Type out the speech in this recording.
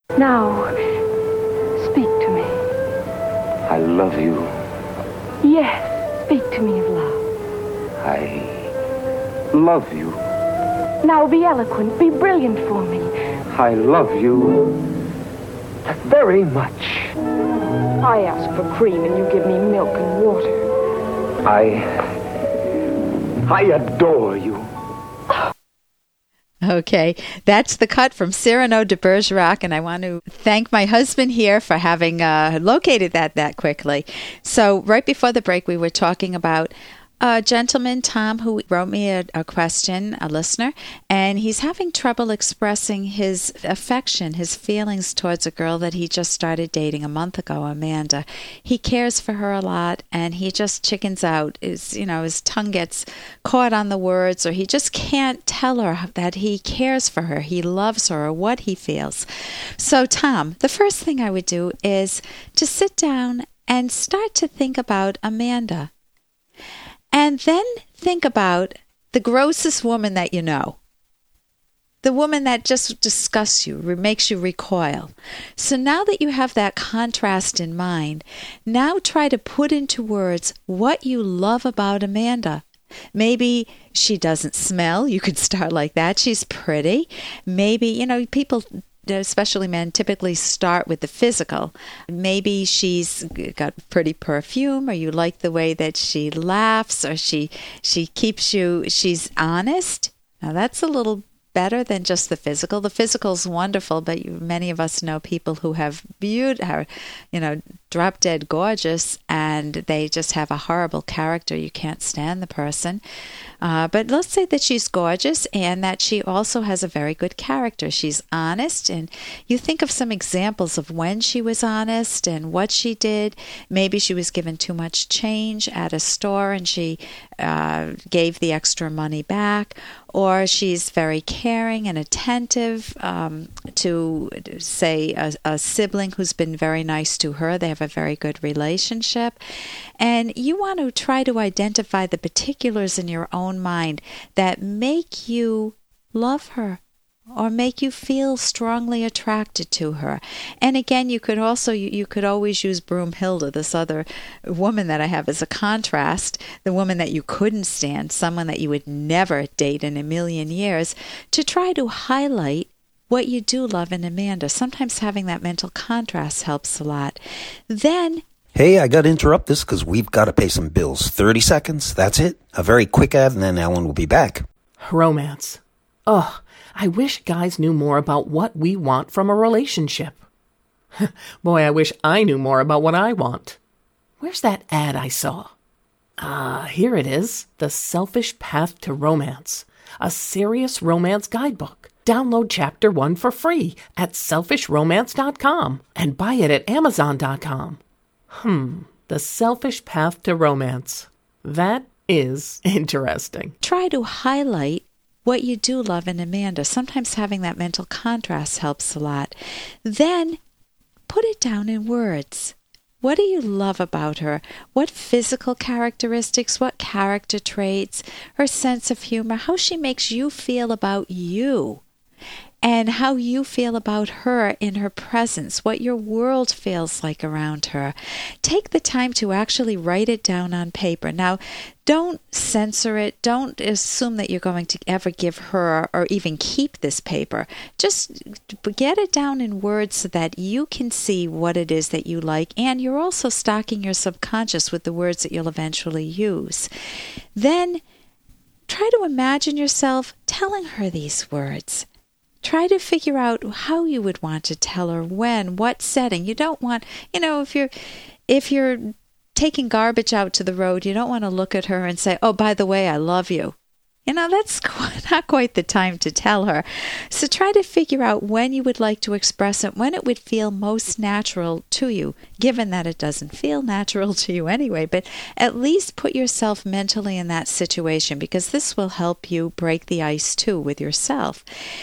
Now, speak to me. I love you. Yes, speak to me of love. I love you. Now be eloquent, be brilliant for me. I love you very much. I ask for cream and you give me milk and water. I. I adore you. Okay, that's the cut from Cyrano de Bergerac, and I want to thank my husband here for having uh, located that that quickly. So, right before the break, we were talking about a gentleman, Tom, who wrote me a, a, question, a listener, and he's having trouble expressing his affection, his feelings towards a girl that he just started dating a month ago, Amanda. He cares for her a lot, and he just chickens out. Is you know his tongue gets caught on the words, or he just can't tell her that he cares for her, he loves her, or what he feels. So, Tom, the first thing I would do is to sit down and start to think about Amanda and then think about the grossest woman that you know. The woman that just disgusts you, makes you recoil. So now that you have that contrast in mind, now try to put into words what you love about Amanda. Maybe she doesn't smell. You could start like that. She's pretty. Maybe, you know, people especially men, typically start with the physical. Maybe she's got pretty perfume, or you like the way that she laughs, or she she keeps you. She's honest. Now that's a little better than just the physical. The physical is wonderful, but you, many of us know people who have beautiful, you know, drop dead gorgeous, and they just have a horrible character. You can't stand the person. Uh, but let's say that she's gorgeous and that she also has a very good character. She's honest, and you think of some examples of when she was honest and what she did. Maybe she was given too much change at a store and she uh, gave the extra money back, or she's very caring and attentive um, to, say, a, a sibling who's been very nice to her. They have a very good relationship. And you want to try to identify the particulars in your own mind that make you love her or make you feel strongly attracted to her. And again, you could also you, you could always use Broomhilda, this other woman that I have as a contrast, the woman that you couldn't stand, someone that you would never date in a million years, to try to highlight what you do love in Amanda. Sometimes having that mental contrast helps a lot. Then Hey, I got to interrupt this because we've got to pay some bills. 30 seconds, that's it. A very quick ad, and then Ellen will be back. Romance. Ugh, I wish guys knew more about what we want from a relationship. Boy, I wish I knew more about what I want. Where's that ad I saw? Ah, here it is The Selfish Path to Romance, a serious romance guidebook. Download chapter one for free at selfishromance.com and buy it at amazon.com. Hmm, the selfish path to romance. That is interesting. Try to highlight what you do love in Amanda. Sometimes having that mental contrast helps a lot. Then put it down in words. What do you love about her? What physical characteristics, what character traits, her sense of humor, how she makes you feel about you? And how you feel about her in her presence, what your world feels like around her. Take the time to actually write it down on paper. Now, don't censor it. Don't assume that you're going to ever give her or even keep this paper. Just get it down in words so that you can see what it is that you like, and you're also stocking your subconscious with the words that you'll eventually use. Then try to imagine yourself telling her these words try to figure out how you would want to tell her when what setting. You don't want you know if you're if you're taking garbage out to the road you don't want to look at her and say oh by the way i love you you know, that's not quite the time to tell her. So try to figure out when you would like to express it, when it would feel most natural to you, given that it doesn't feel natural to you anyway. But at least put yourself mentally in that situation because this will help you break the ice too with yourself.